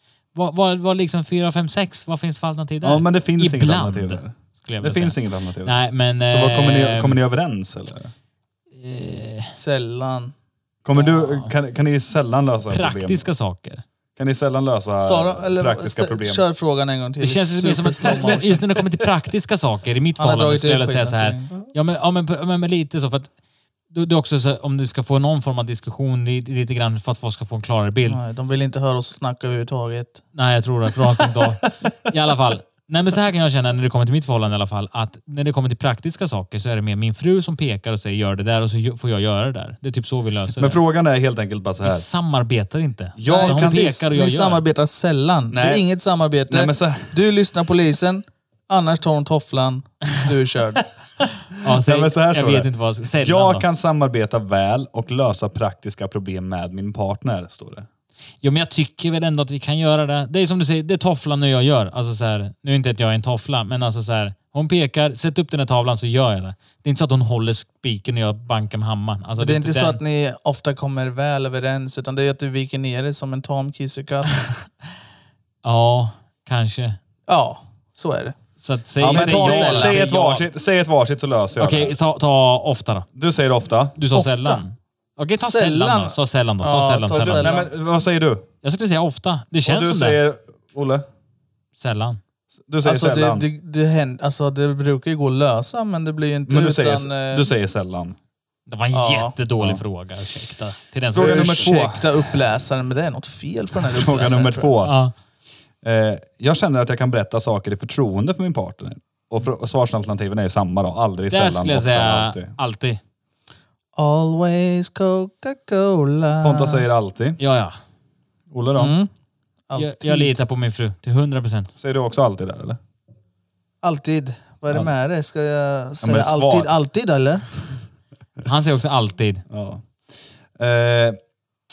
Vad var, var liksom 4, 5, 6? Vad finns för alternativ där? Ja, men det finns inget Ibland, alternativ där. skulle jag Det vilja finns säga. inget alternativ. Nej, men... Så vad, kommer, ni, eh, kommer ni överens eller? Sällan. Kommer du, kan, kan ni sällan lösa problem? praktiska saker. Kan ni sällan lösa Sara, eller praktiska stä- problem? kör frågan en gång till. Det känns ju som super slow motion. att, just när det kommer till praktiska saker, i mitt Han har förhållande dragit skulle jag vilja säga ut så här. skillnaden, Ja men, ja, men, men, men lite så för att du, du också så här, om du ska få någon form av diskussion li- lite grann för att folk ska få en klarare bild. Nej, de vill inte höra oss snacka överhuvudtaget. Nej, jag tror det. För de har stängt av. I alla fall. Nej, men så här kan jag känna när det kommer till mitt förhållande i alla fall. Att när det kommer till praktiska saker så är det mer min fru som pekar och säger gör det där och så gö- får jag göra det där. Det är typ så vi löser Men det. frågan är helt enkelt bara så Vi här. samarbetar inte. Jag Utan hon kan- pekar och jag Ni gör. samarbetar sällan. Det är Nej. inget samarbete. Nej, men så- Du lyssnar polisen, annars tar hon tofflan. Du är körd. Ja, säg, Nej, men så här jag står vet det. inte vad jag ska säga. Jag kan samarbeta väl och lösa praktiska problem med min partner, står det. Jo, men jag tycker väl ändå att vi kan göra det. Det är som du säger, det är tofflan och jag gör. Alltså så här, nu är inte att jag är en toffla, men alltså så här. Hon pekar, sätt upp den här tavlan så gör jag det. Det är inte så att hon håller spiken och jag bankar med hammaren. Alltså, Det är inte så den- att ni ofta kommer väl överens, utan det är att du viker ner dig som en tam kissekatt. Ja, kanske. Ja, så är det. Så att, säg, Ja, men säg ta, ja, säg, eller säg, säg ett ja. varsitt, säg ett varsitt så löser jag Okej, det. ta, ta ofta då. Du säger ofta. Du sa Ofta. sällan. Okej, ta sällan, Sällan. då. Så sällan då. Ta Ja, sällan, ta sällan. sällan. Nej, men, vad säger du? Och Jag skulle säga ofta. Det känns du som det. säger, Olle? Sällan. Du säger Alltså det, sällan. det, det händer, alltså det brukar ju gå att lösa, men det blir ju inte men du utan... säger, eh, du säger sällan. Det var en Ja. jättedålig fråga. Ursäkta. Till den som... Fråga nummer två. Ursäkta uppläsaren, men det är något fel på den här uppläsaren. Fråga nummer tror jag. två. Ja. Eh, jag känner att jag kan berätta saker i förtroende för min partner. Och, för, och svarsalternativen är ju samma då. Aldrig, Där sällan, skulle jag ofta, säga alltid. alltid. Always Coca-Cola. Ponta säger alltid. Ja, ja. Olle då? Mm. Jag, Alltid. jag litar på min fru till 100 procent. Säger du också alltid där eller? Alltid. Vad är det med dig? Ska jag säga men svar. alltid, alltid eller? Han säger också alltid. Ja. Eh,